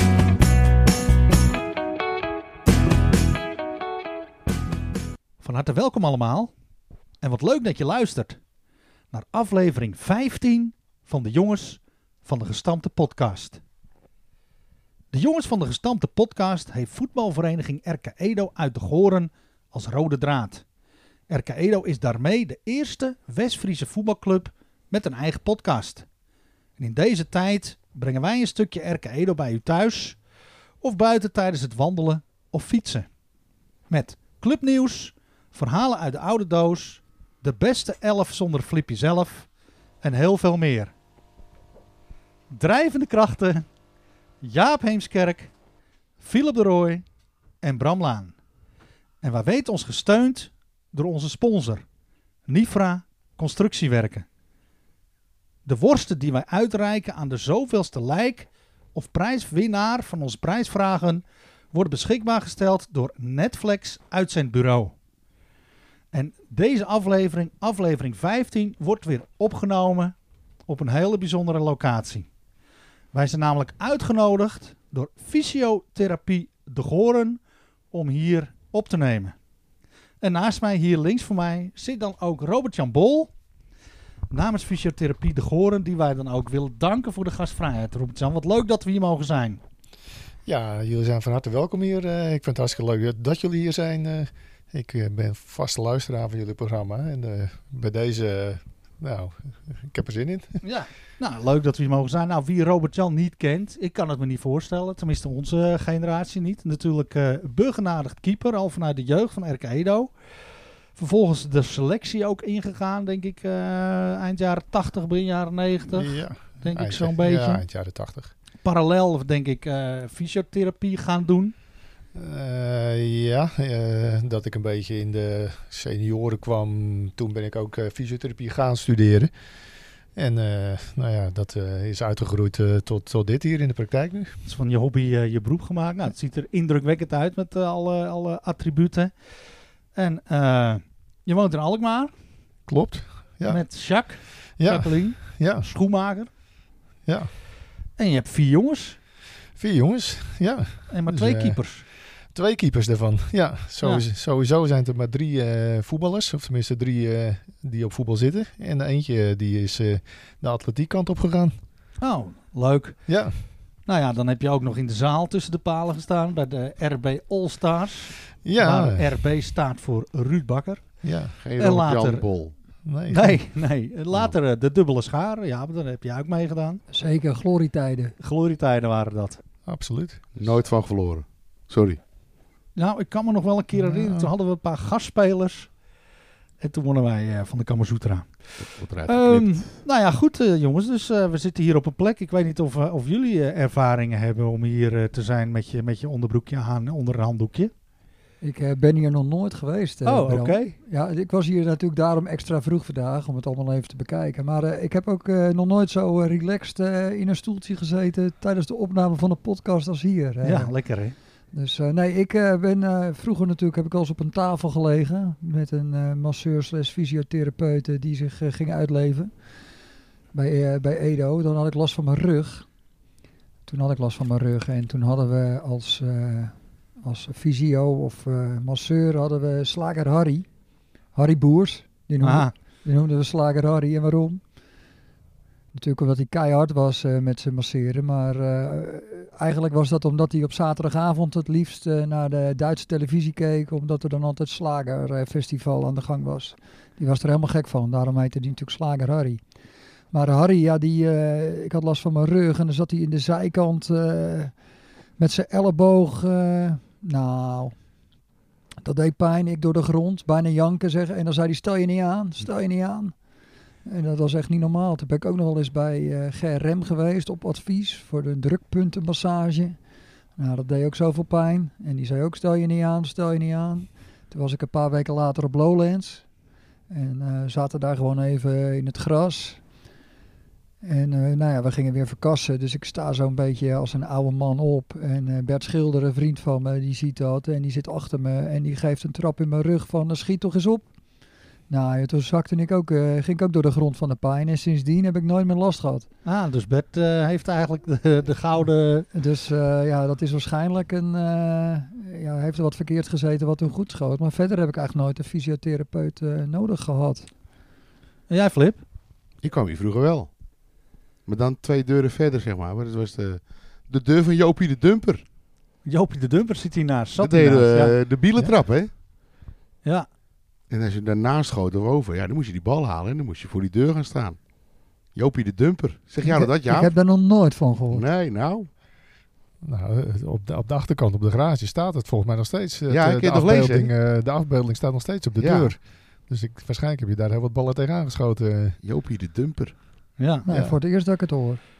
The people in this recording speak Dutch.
Van harte welkom allemaal en wat leuk dat je luistert naar aflevering 15 van de Jongens van de Gestampte Podcast. De Jongens van de Gestampte Podcast heeft voetbalvereniging RK Edo uit de Goren als rode draad. RK Edo is daarmee de eerste West-Friese voetbalclub met een eigen podcast. En in deze tijd brengen wij een stukje RK Edo bij u thuis of buiten tijdens het wandelen of fietsen. Met clubnieuws, verhalen uit de oude doos, de beste elf zonder Flipje zelf en heel veel meer. Drijvende krachten, Jaap Heemskerk, Philip de Rooij en Bram Laan. En wij weten ons gesteund door onze sponsor, Nifra Constructiewerken. De worsten die wij uitreiken aan de zoveelste lijk of prijswinnaar van onze prijsvragen wordt beschikbaar gesteld door Netflix Uitzendbureau. En deze aflevering, aflevering 15, wordt weer opgenomen op een hele bijzondere locatie. Wij zijn namelijk uitgenodigd door Fysiotherapie De Goren om hier op te nemen. En naast mij, hier links van mij, zit dan ook Robert-Jan Bol. Namens Fysiotherapie De Goren, die wij dan ook willen danken voor de gastvrijheid. Robert-Jan, wat leuk dat we hier mogen zijn. Ja, jullie zijn van harte welkom hier. Eh, ik vind het hartstikke leuk dat, dat jullie hier zijn. Eh, ik eh, ben vaste luisteraar van jullie programma. En eh, bij deze, eh, nou, ik heb er zin in. Ja, nou leuk dat we hier mogen zijn. Nou, wie Robert-Jan niet kent, ik kan het me niet voorstellen. Tenminste, onze eh, generatie niet. Natuurlijk eh begenadigd keeper, al vanuit de jeugd van RK Edo. Vervolgens de selectie ook ingegaan, denk ik, eh, eind jaren 80, begin jaren 90. Ja, denk ik eind- zo'n beetje. Ja, eind jaren tachtig. Parallel, denk ik, eh, fysiotherapie gaan doen. Eh, ja, eh, dat ik een beetje in de senioren kwam. Toen ben ik ook eh, fysiotherapie gaan studeren. En eh, nou ja, dat eh, is uitgegroeid eh, tot, tot dit hier in de praktijk nu. Dat is van je hobby eh, je beroep gemaakt. Nou, het ziet er indrukwekkend uit met eh, alle, alle attributen. En eh, je woont in Alkmaar Klopt. Ja. met Jacques, Ja, Jacqueline, ja, schoenmaker. ja. En je hebt vier jongens Vier jongens. Ja, en maar Dus, twee eh, keepers. Twee keepers daarvan. Ja, sowieso, Ja. sowieso zijn het er maar drie eh, voetballers. Of tenminste drie eh, die op voetbal zitten. En eentje eh, die is eh, de atletiekkant opgegaan. Oh, leuk. Ja, Nou ja, dan heb je ook nog in de zaal tussen de palen gestaan bij de RB All Stars. ja. Waar RB staat voor Ruud Bakker. ja. Geen En Rob later- Jan Bol. Nee. Nee, nee. Later eh, de dubbele schaar. Ja, maar daar heb jij ook mee gedaan. Zeker, glorietijden. Glorietijden waren dat. Absoluut. Nooit van verloren. Sorry. Nou, ik kan me nog wel een keer herinneren. Ja. Toen hadden we een paar gastspelers. En toen wonnen wij eh, van de Kamasutra. Wat eruit Ehm, geknipt. nou ja, goed eh, jongens. Dus eh, we zitten hier op een plek. Ik weet niet of, eh, of jullie eh, ervaringen hebben om hier eh, te zijn met je, met je onderbroekje aan onder een handdoekje. Ik eh, ben hier nog nooit geweest. eh, oh, oké. Bram. Ja, ik was hier natuurlijk daarom extra vroeg vandaag om het allemaal even te bekijken. Maar eh, ik heb ook eh, nog nooit zo eh, relaxed eh, in een stoeltje gezeten tijdens de opname van de podcast als hier. eh. Ja, lekker hè. Dus eh, nee, ik eh, ben eh, vroeger natuurlijk, heb ik al eens op een tafel gelegen met een eh, masseur slash fysiotherapeut die zich eh, ging uitleven bij, eh, bij Edo. Dan had ik last van mijn rug. Toen had ik last van mijn rug en toen hadden we als, eh, als fysio of eh, masseur hadden we slager Harry. Harry Boers, die noemde, Ah, die noemden we slager Harry. En waarom? Natuurlijk omdat hij keihard was eh, met zijn masseren. Maar eh, eigenlijk was dat omdat hij op zaterdagavond het liefst eh, naar de Duitse televisie keek. Omdat er dan altijd slagerfestival aan de gang was. Die was er helemaal gek van. Daarom heette die natuurlijk slager Harry. Maar Harry, ja, die, eh, ik had last van mijn rug. En dan zat hij in de zijkant eh, met zijn elleboog. eh, nou, dat deed pijn. Ik door de grond, bijna janken zeggen. En dan zei hij, stel je niet aan, stel je niet aan. En dat was echt niet normaal. Toen ben ik ook nog wel eens bij eh, Ger Rem geweest op advies voor de drukpuntenmassage. Nou, dat deed ook zoveel pijn. En die zei ook, stel je niet aan, stel je niet aan. Toen was ik een paar weken later op Lowlands. En eh, zaten daar gewoon even in het gras. En eh, nou ja, we gingen weer verkassen. Dus ik sta zo'n beetje als een oude man op. En eh, Bert Schilder, een vriend van me, die ziet dat. En die zit achter me. En die geeft een trap in mijn rug van, "Eh, schiet toch eens op. Nou, ja, toen zakte ik ook, eh, ging ik ook door de grond van de pijn. En sindsdien heb ik nooit meer last gehad. Ah, dus Bert eh, heeft eigenlijk de, de gouden... Dus eh, ja, dat is waarschijnlijk een... eh, ja, heeft er wat verkeerd gezeten wat toen goed schoot. Maar verder heb ik eigenlijk nooit een fysiotherapeut eh, nodig gehad. En jij, Flip? Ik kwam hier vroeger wel. Maar dan twee deuren verder, zeg maar. Maar dat was de, de deur van Jopie de Dumper. Joopie de Dumper zit hiernaast. Zat dat deed hiernaast, ja. eh, de bielentrap, hè? ja. En als je daarnaast schoot of over, ja, dan moest je die bal halen en dan moest je voor die deur gaan staan. Jopie de Dumper. Zeg jij nou Ik- dat, Jaap? Ik heb daar nog nooit van gehoord. Nee, nou. Nou, eh, op de, op de achterkant op de garage staat het volgens mij nog steeds. Het, Ja, eh, ik de, kan het nog lezen, afbeelding, eh, de afbeelding staat nog steeds op de Ja. deur. Dus ik, waarschijnlijk heb je daar heel wat ballen tegen aangeschoten. eh, Jopie de Dumper. Ja. Nou, Ja. Voor het eerst dat ik het hoor.